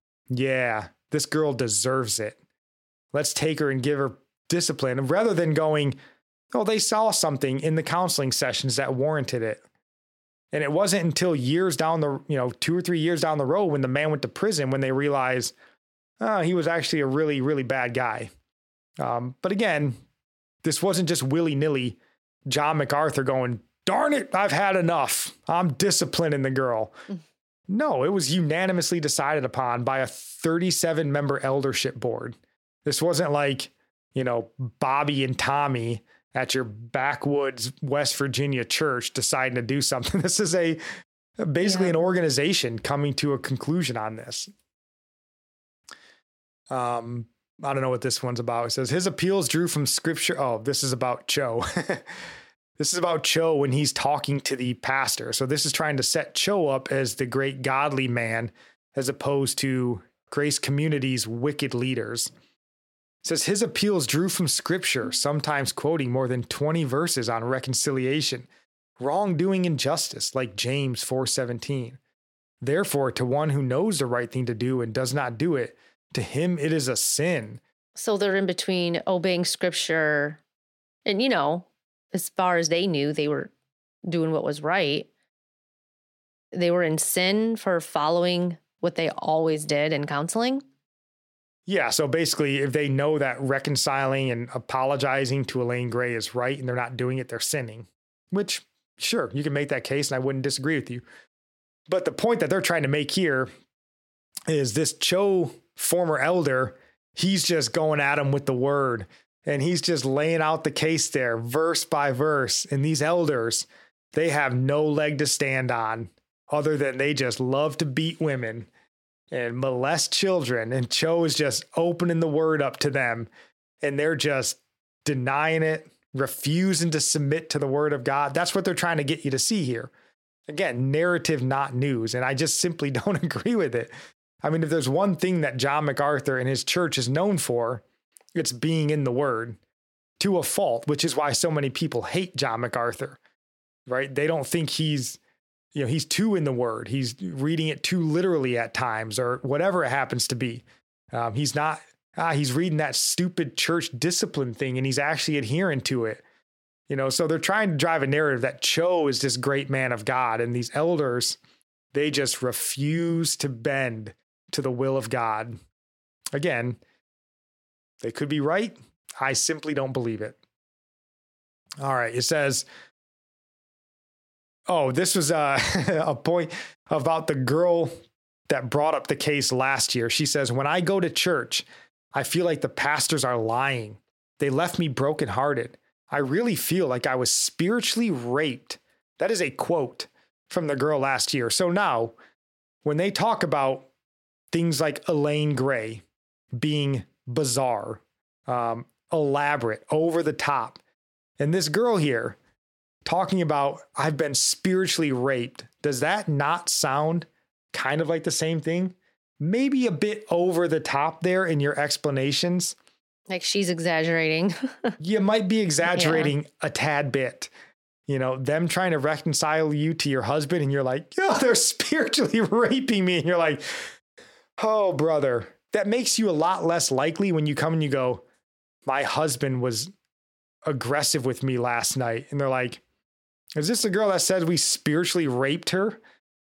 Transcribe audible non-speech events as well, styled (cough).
yeah, this girl deserves it. Let's take her and give her discipline. And rather than going, oh, they saw something in the counseling sessions that warranted it. And it wasn't until years down the, you know, two or three years down the road when the man went to prison when they realized oh, he was actually a really, really bad guy. Um, but again, this wasn't just willy nilly John MacArthur going, darn it, I've had enough. I'm disciplining the girl. Mm. No, it was unanimously decided upon by a 37 member eldership board. This wasn't like, you know, Bobby and Tommy at your backwoods West Virginia church deciding to do something. (laughs) This is a basically yeah. an organization coming to a conclusion on this. Um, I don't know what this one's about. It says his appeals drew from scripture. Oh, this is about Cho. (laughs) this is about Cho when he's talking to the pastor. So this is trying to set Cho up as the great godly man as opposed to Grace Community's wicked leaders says his appeals drew from scripture, sometimes quoting more than 20 verses on reconciliation, wrongdoing and justice, like James 4:17. Therefore, to one who knows the right thing to do and does not do it, to him it is a sin. So they're in between obeying scripture and you know, as far as they knew, they were doing what was right. They were in sin for following what they always did in counseling. Yeah. So basically, if they know that reconciling and apologizing to Elaine Gray is right and they're not doing it, they're sinning, which, sure, you can make that case and I wouldn't disagree with you. But the point that they're trying to make here is this Cho former elder, he's just going at him with the word and he's just laying out the case there, verse by verse. And these elders, they have no leg to stand on other than they just love to beat women and molest children. And Cho is just opening the word up to them. And they're just denying it, refusing to submit to the word of God. That's what they're trying to get you to see here. Again, narrative, not news. And I just simply (laughs) don't agree with it. I mean, if there's one thing that John MacArthur and his church is known for, it's being in the word to a fault, which is why so many people hate John MacArthur, right? They don't think he's you know he's too in the word. He's reading it too literally at times or whatever it happens to be. Um, he's not ah, he's reading that stupid church discipline thing and he's actually adhering to it. You know so they're trying to drive a narrative that cho is this great man of god and these elders they just refuse to bend to the will of god. Again they could be right. I simply don't believe it. All right it says Oh, this was uh, (laughs) a point about the girl that brought up the case last year. She says, When I go to church, I feel like the pastors are lying. They left me brokenhearted. I really feel like I was spiritually raped. That is a quote from the girl last year. So now, when they talk about things like Elaine Gray being bizarre, um, elaborate, over the top, and this girl here talking about I've been spiritually raped, does that not sound kind of like the same thing? Maybe a bit over the top there in your explanations. Like she's exaggerating. (laughs) you might be exaggerating yeah. a tad bit. You know, them trying to reconcile you to your husband, and you're like, yo, (laughs) they're spiritually raping me. And you're like, oh, brother. That makes you a lot less likely when you come and you go, my husband was aggressive with me last night. And they're like, is this the girl that said we spiritually raped her?